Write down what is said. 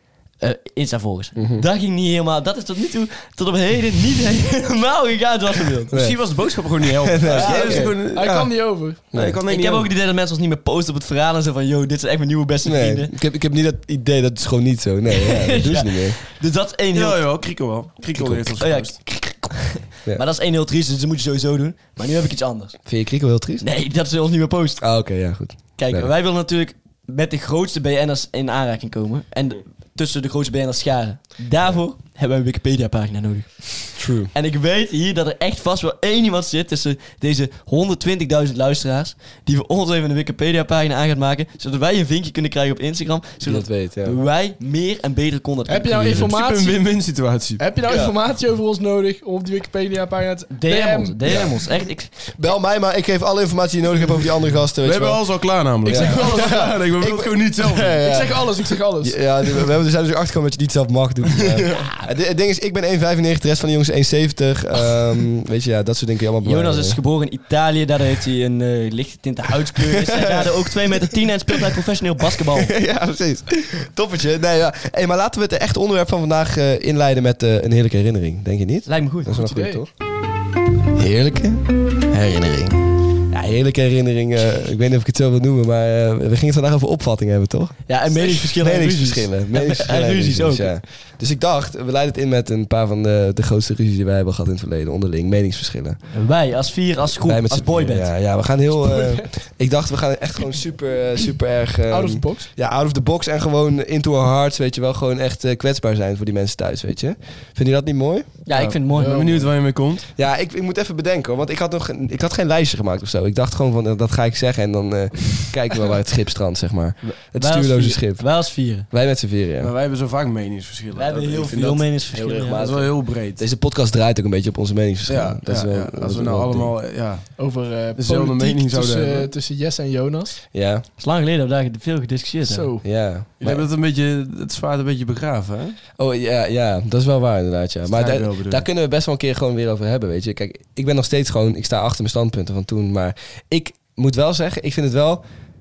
eh, Insta-volgers. Mhm. Dat ging niet helemaal, dat is tot nu toe, tot op heden niet helemaal gegaan zoals we wilden. Nee. Misschien was de boodschap gewoon niet helpen. Nee, Ja, oké. dat is gewoon- Hij ja. kwam niet over. Nee, ik kan Ik heb niet ook helpen. het idee dat mensen ons niet meer posten op het verhaal en zo van, yo, dit zijn echt mijn nieuwe beste Nee, vrienden. ik heb, ik heb niet dat idee, dat is gewoon niet zo. Nee, ja, dat doen ze Ja. niet meer. Dus dat is één heel... Ja, ja, Krikel wel. Krikel heeft ons Oh ja, gepost. Ja. Maar dat is één heel triest, dus dat moet je sowieso doen. Maar nu heb ik iets anders. Vind je Krikel heel triest? Nee, dat ze ons niet meer posten. Ah, oké, ja, goed. Kijk, Nee. wij willen natuurlijk met de grootste BN'ers in aanraking komen. En Mm. d- tussen de grootste BN'ers scharen. Daarvoor hebben we een Wikipedia-pagina nodig. True. En ik weet hier dat er echt vast wel één iemand zit tussen deze 120.000 luisteraars. Die voor ons even een Wikipedia-pagina aan gaat maken. Zodat wij een vinkje kunnen krijgen op Instagram. Zodat dat weet, ja. wij meer en beter content Heb je nou kunnen creëren. In principe informatie? een win-win situatie. Heb je nou informatie over ons nodig om op die Wikipedia-pagina te... DM ons, DM ons. Echt, ik, Bel mij maar, ik geef alle informatie die je nodig hebt over die andere gasten. We Weet je hebben wel. alles al klaar namelijk. Ik zeg Ja. alles al klaar. Ik wil Ik- het gewoon niet zelf. Ja, ja. Ik zeg alles, ik zeg alles. Ja, ja, we, we hebben- we zijn dus achter gekomen dat je het niet zelf mag doen. Ja. Het, het ding is, ik ben 1,95, de rest van de jongens is 1,70. ehm, weet je, ja, dat soort dingen kun je allemaal Jonas is belangrijk. geboren in Italië, daardoor heeft hij een eh lichte tinte huidskleur. Is hij daardoor ook 2 meter 10 en speelt hij professioneel basketbal. Ja, precies. Toppertje. Nee, ja. Hey, maar laten we het echt onderwerp van vandaag eh, inleiden met eh, een heerlijke herinnering. Denk je niet? Lijkt me goed. Dat is wel Goed goed, toch? Heerlijke herinnering. Ja, heerlijke herinnering. eh, ik weet niet of ik het zo wil noemen, maar eh, we gingen het vandaag over opvattingen hebben, toch? Ja, en meningsverschillen en ruzies. Meningsverschillen. Meningsverschillen En ruzies ook. ja. Dus ik dacht, we leiden het in met een paar van de, de grootste ruzies die wij hebben gehad in het verleden. Onderling, meningsverschillen. Wij als vier, als groep, Wij met als z'n- boyband. Ja, ja, we gaan heel... eh, ik dacht, we gaan echt gewoon super, eh, super erg... eh, Out of the box. ja, out of the box en gewoon into our hearts, weet je wel. Gewoon echt eh, kwetsbaar zijn voor die mensen thuis, weet je. Vind je dat niet mooi? Ja, ik vind het mooi. Ik ben benieuwd waar je mee komt. Ja, ik, ik moet even bedenken, hoor, want ik had, nog, geen- ik had geen lijstje gemaakt of zo. Ik dacht gewoon van, eh, dat ga ik zeggen en dan eh, kijken we wel waar het schip strandt, zeg maar. Het Wij als stuurloze vieren- schip. Wij als vieren. Wij met z'n vieren, ja. Maar wij hebben zo vaak meningsverschillen. Wij hebben Dat- heel ik vind veel dat- meningsverschillen. heel ja. Dat is wel heel breed. Deze podcast draait ook een beetje op onze meningsverschillen. ja, dat is wel, ja, dat als is we nou wel een ding. allemaal... Ja. Over eh Dezelfde politiek mening zouden tussen, eh, hebben. tussen Jesse en Jonas. Ja, Het is lang geleden dat we daar veel gediscussieerd hebben. Zo. ja. Jullie Maar- hebben het een beetje, het zwaard een beetje begraven, hè? oh ja, ja, dat is wel waar inderdaad, ja. Maar da- Strijdbel bedoel daar ik. kunnen we best wel een keer gewoon weer over hebben, weet je. Kijk, ik ben nog steeds gewoon, ik sta achter mijn standpunten van toen. Maar ik moet wel zeggen, ik vind het wel